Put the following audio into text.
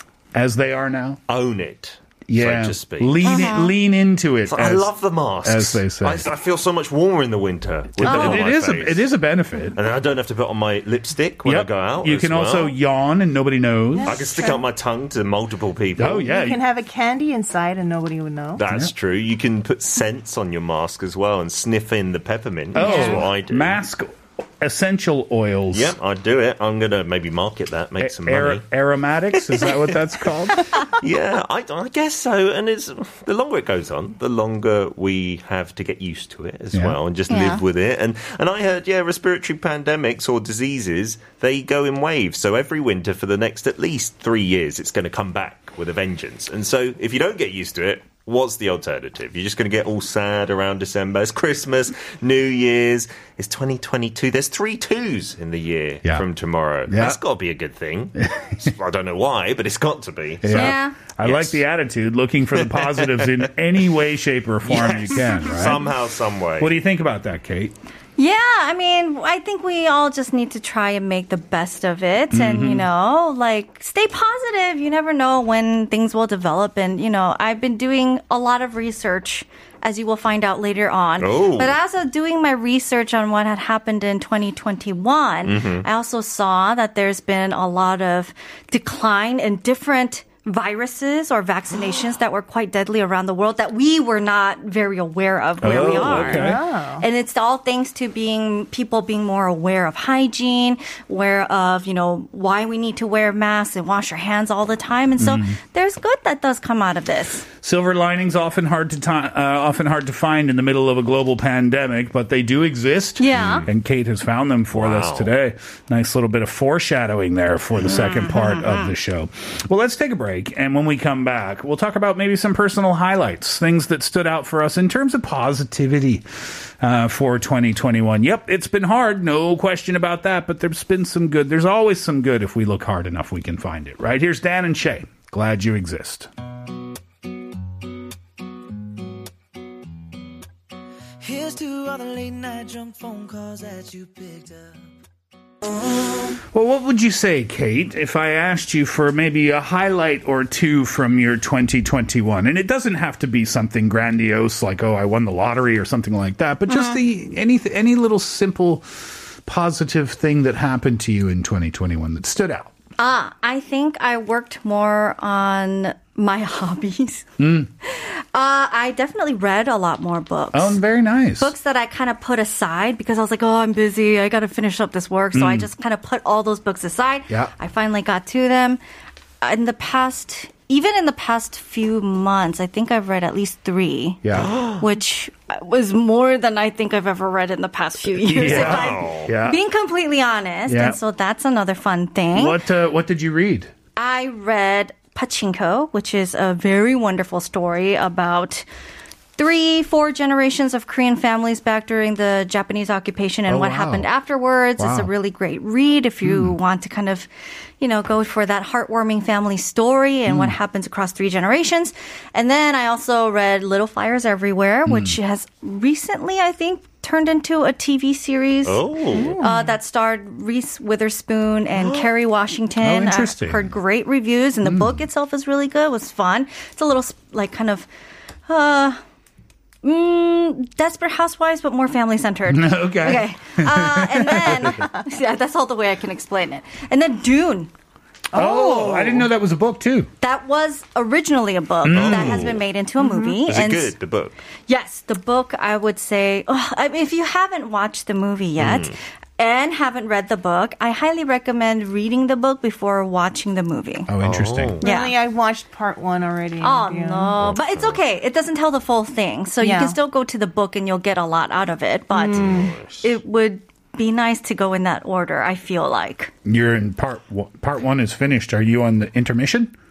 as they are now? Own it. yeah, so to speak. lean it, lean into it. So I as- love the masks. as they say. Oh, I, I feel so much warmer in the winter. With them on It my is a face. it is a benefit. And I don't have to put on my lipstick when I Yep. go out. you as can well. also yawn and nobody knows. I can stick out my tongue to multiple people. Oh yeah, You can have a candy inside and nobody would know. That's true. You can put scents on your mask as well and sniff in the peppermint, oh which is what I do. mask essential oils. Yep, I do it. I'm going to maybe market that, make some Ar- money. aromatics is that what that's called? yeah, I, I guess so. And it's the longer it goes on, the longer we have to get used to it as Yeah. well and just Yeah. live with it. And and I heard, yeah, respiratory pandemics or diseases they go in waves. So every winter for the next at least three years, it's going to come back with a vengeance. And so if you don't get used to it. What's the alternative? You're just going to get all sad around December. It's Christmas, New Year's. It's 2022. There's three twos in the year Yeah. from tomorrow. Yeah. That's got to be a good thing. I don't know why, but it's got to be. So- Yeah. I Yes. like the attitude, looking for the positives in any way, shape, or form you can. Right? Somehow, some way. What do you think about that, Kate? Yeah, I mean, I think we all just need to try and make the best of it and, you know, like stay positive. You never know when things will develop. And, you know, I've been doing a lot of research, as you will find out later on. Oh. But also doing my research on what had happened in 2021, I also saw that there's been a lot of decline in different viruses or vaccinations that were quite deadly around the world that we were not very aware of where we Oh, are. okay. And it's all thanks to being people being more aware of hygiene, aware of, you know, why we need to wear masks and wash our hands all the time. And so Mm-hmm. there's good that does come out of this. Silver linings often hard to ti uh, often hard to find in the middle of a global pandemic, but they do exist. Yeah. and Kate has found them for us Wow. today. Nice little bit of foreshadowing there for the second part of the show. Well, let's take a break, and when we come back, we'll talk about maybe some personal highlights, things that stood out for us in terms of positivity uh, for 2021. Yep, it's been hard, no question about that, but there's been some good. There's always some good if we look hard enough, we can find it. Right here's Dan and Shay. Glad you exist. Here's to all the late night drunk phone calls that you picked up. Well, what would you say, Kate, if I asked you for maybe a highlight or two from your 2021? And it doesn't have to be something grandiose like, oh, I won the lottery or something like that, but just the any any little simple positive thing that happened to you in 2021 that stood out. Ah, I think I worked more on my hobbies. Mm. Uh, I definitely read a lot more books. Oh, very nice. books that I kind of put aside because I was like, oh, I'm busy. I got to finish up this work. So I just kind of put all those books aside. Mm. Yeah. I finally got to them. In the past, even in the past few months, I think I've read at least three. Yeah. Which was more than I think I've ever read in the past few years. If Wow. I'm Yeah. being completely honest. Yeah. And so that's another fun thing. What uh, what did you read? I read Pachinko, which is a very wonderful story about three, four generations of Korean families back during the Japanese occupation and Oh, what wow. happened afterwards. It's Wow. a Hmm. really great read if you want to kind of, you know, go for that heartwarming family story and Hmm. what happens across three generations. And then I also read Little Fires Everywhere, Hmm. which has recently, I think, turned into a TV series Oh, uh, that starred Reese Witherspoon and Kerry Washington. Oh, interesting. I've heard great reviews, and the book itself is really good. It was fun. It's a little sp- like kind of. Uh, Mm, desperate housewives, but more family centered. Okay. Okay. Uh, and then, yeah, that's all the way I can explain it. And then Dune. Oh, I didn't know that was a book too. That was originally a book that has been made into a movie. is it and good? The book. Yes, the book, I would say, oh, I mean, if you haven't watched the movie yet Mm. and haven't read the book, I highly recommend reading the book before watching the movie. Oh, interesting. Yeah. Really, I watched part one already. Oh Yeah. no! But it's okay. It doesn't tell the full thing, so you Yeah. Mm. can still go to the book and you'll get a lot out of it. But it would be nice to go in that order. I feel like. You're in part one, part 1 is finished. Are you on the intermission?